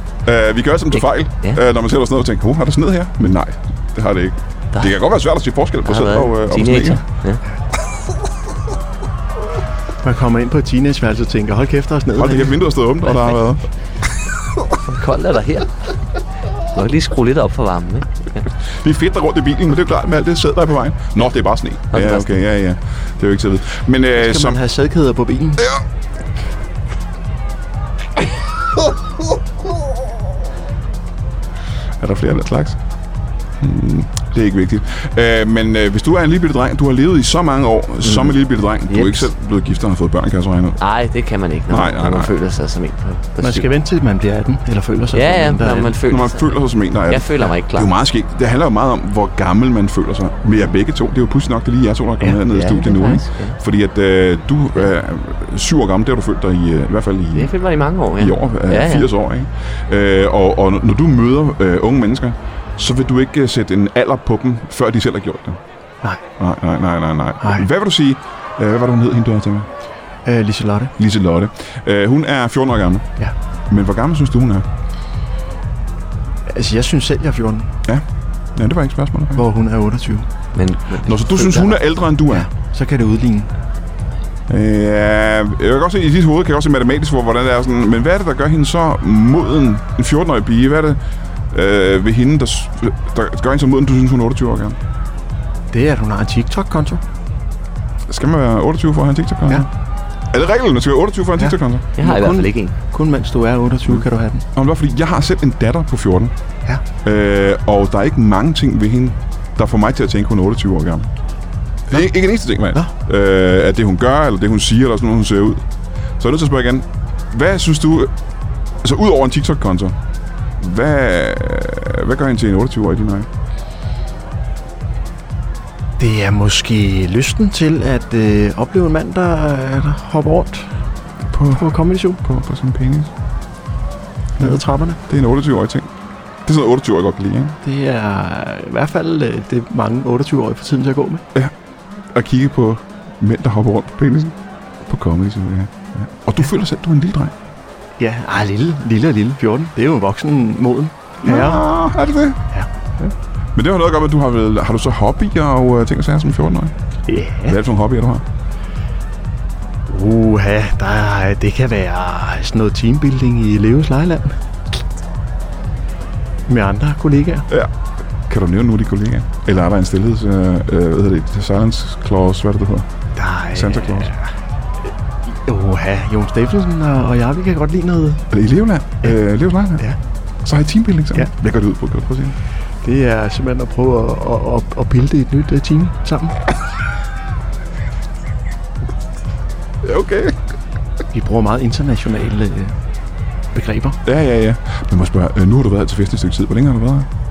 Uh, vi gør altid til fejl, Ja. uh, når man sætter os ned og tænker, oh, har der sned her? Men nej, det har det ikke. Der- Det kan godt være svært at se forskel på der har sæd øh, og, været uh, og sne. teenager. ikke? Ja. Man kommer ind på et teenageværelse og tænker, hold kæft, der er Hold da sådan kæft, vinduet stod åbent, og der har været... Hvor koldt er der her? Du kan lige skrue lidt op for varmen, ikke? Det er fedt, der rundt i bilen, men det er jo klart, med alt det sæd, der er på vejen. Nå, det er bare sne. det er Ja, bare okay, ja, ja. Det er jo ikke til at vide. Men øh, Skal som... man have sædkæder på bilen? Er der flere af den slags? Hmm, det er ikke vigtigt. Øh, men øh, hvis du er en lille bitte dreng, du har levet i så mange år mm. som en lille bitte dreng, du er Jeps. ikke selv blevet gift og har fået børn, kan jeg så regne ud. Nej, det kan man ikke, når, Nej, nej, nej, nej, når man nej. føler sig som en på, på Man syv. skal vente til man bliver 18, eller føler sig Ja, som ja, en, der er når 18. man føler Når man sig. føler sig som en, der er... Jeg føler mig ikke Det klar. er jo meget skægt. Det handler jo meget om, hvor gammel man føler sig med jer begge to. Det er jo pludselig nok, det er lige jer to, der er kommet ja, Ja, herned i ja, studiet det er nu. Ikke? faktisk, ja. Fordi at øh, du er syv år gammel, det har du følt dig i, øh, i hvert fald i, Jeg føler mig i mange år, ja. i år, øh, ja, ja. 80 år. Ikke? Øh, og, og når du møder øh, unge mennesker, så vil du ikke øh, sætte en alder på dem, før de selv har gjort det. Nej. Nej, nej, nej, nej. nej. Nej. Hvad vil du sige? Øh, hvad var det, hun hed, hende du havde til med? Øh, Liselotte. Lise Lotte. Øh, hun er 14 år gammel. Ja. Men hvor gammel synes du, hun er? Altså, jeg synes selv, jeg er 14, Ja, det var ikke spørgsmålet. hvor hun er 28. Men, Nå, så du synes, hun er ældre, end du er? Så kan det udligne. Ja, Øh, jeg kan godt se, i dit hoved kan jeg også se matematisk, hvor, hvordan det er sådan, men hvad er det, der gør hende så moden, en 14-årig pige? Hvad er det øh, ved hende, der, s- der gør hende så moden, du synes, hun er 28 år gammel? Det er, at hun har en TikTok-konto. Skal man være 28 for at have en TikTok-konto? Ja. Er det reglen, man skal være 28 for at have en Ja. TikTok-konto? Jeg har i hvert fald ikke en. Kun mens du er 28, kan du have den. Og det var, fordi jeg har selv en datter på 14, Mm. Ja. øh, og der er ikke mange ting ved hende, der får mig til at tænke, hun er 28 år gammel. Ik- ikke en eneste ting, mand. Øh, at det, hun gør, eller det, hun siger, eller sådan noget, hun ser ud. Så er jeg nødt til at spørge igen. Hvad synes du, altså ud over en TikTok-konto, hvad, hvad gør hende til en 28-årig i din øjne? Det er måske lysten til at øh, opleve en mand, der, øh, der hopper rundt På, på Comedy Zoo på, på sådan en penis. ned ad trapperne. Det er en 28-årig ting. Det er sådan noget, 28-årige godt kan lide, ikke? Det er i hvert fald øh, det, mange 28-årige for tiden til at gå med. At kigge på mænd, der hopper rundt på penisen. På comedy, så ja. ja. Og du føler selv, du er en lille dreng. Ja, ej, lille, lille og lille. 14. Det er jo voksen moden. Ja. Nå, er det det? Ja. Men det har noget at gøre med, at du har, vel, har du så hobbyer og øh, ting og sager som 14-årig? ja. Hvad er det for nogle hobbyer, du har? Uha, der er, det kan være sådan noget teambuilding i Leves Lejland. Med andre kollegaer. Ja. Kan du nævne nogle af de kollegaer? Eller er der en stillheds... Øh, øh, hvad hedder det? Silence clause, hvad er det, det hedder? Der er, øh, Santa Claus. Uha, Jon Steffensen og, og jeg, vi kan godt lide noget. Er det i Leveland? Ja. Øh, Leveland? Ja. Så har I teambuilding sammen? Ja. Hvad går det ud på? Kan du prøve at sige? det? Det er simpelthen at prøve at, at, at, at pille det i et nyt øh, team sammen. Ja, okay. Vi bruger meget internationale øh, begreber. Ja, ja, ja. Men må jeg spørge, øh, nu har du været her til fest i et stykke tid. Hvor længe har du været her?